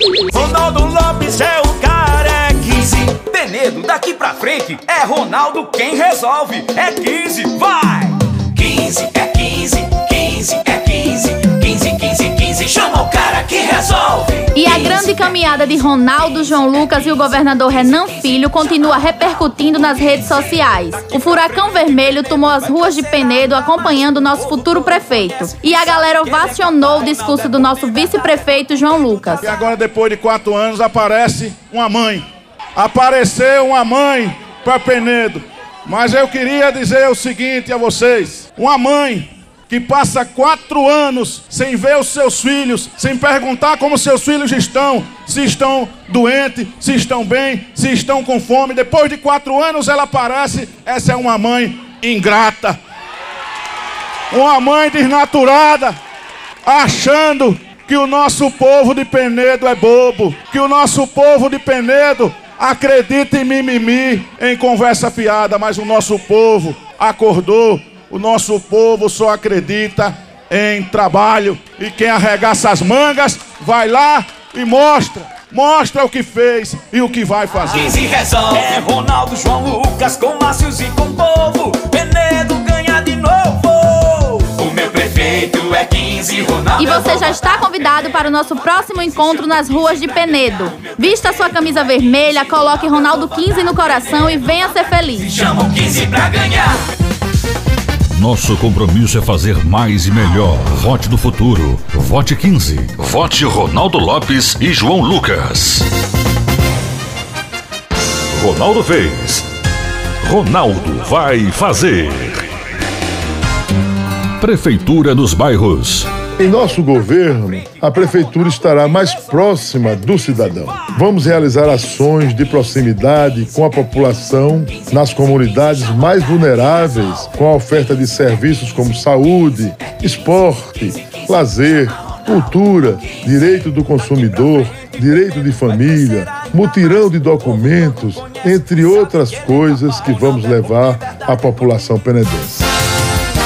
Ronaldo Lopes é o cara, é 15. Penedo, daqui pra frente, é Ronaldo quem resolve. É 15, vai! 15, é caminhada de Ronaldo, João Lucas e o governador Renan Filho continua repercutindo nas redes sociais. O furacão vermelho tomou as ruas de Penedo acompanhando o nosso futuro prefeito. E a galera ovacionou o discurso do nosso vice-prefeito João Lucas. E agora, depois de quatro anos, aparece uma mãe. Apareceu uma mãe para Penedo. Mas eu queria dizer o seguinte a vocês: uma mãe que passa quatro anos sem ver os seus filhos, sem perguntar como seus filhos estão, se estão doentes, se estão bem, se estão com fome. Depois de quatro anos ela aparece, essa é uma mãe ingrata, uma mãe desnaturada, achando que o nosso povo de Penedo é bobo, que o nosso povo de Penedo acredita em mimimi, em conversa fiada, mas o nosso povo acordou o nosso povo só acredita em trabalho. E quem arregaça as mangas, vai lá e mostra. Mostra o que fez e o que vai fazer. 15 resolve. É Ronaldo, João Lucas, com Márcios e com povo. Penedo ganha de novo. O meu prefeito é 15, Ronaldo. E você já está convidado para o nosso próximo encontro nas ruas de Penedo. Vista sua camisa vermelha, coloque Ronaldo 15 no coração e venha ser feliz. Chama o 15 pra ganhar. Nosso compromisso é fazer mais e melhor. Vote no futuro. Vote 15. Vote Ronaldo Lopes e João Lucas. Ronaldo fez. Ronaldo vai fazer. Prefeitura dos bairros. Em nosso governo, a prefeitura estará mais próxima do cidadão. Vamos realizar ações de proximidade com a população nas comunidades mais vulneráveis, com a oferta de serviços como saúde, esporte, lazer, cultura, direito do consumidor, direito de família, mutirão de documentos, entre outras coisas que vamos levar à população penedense.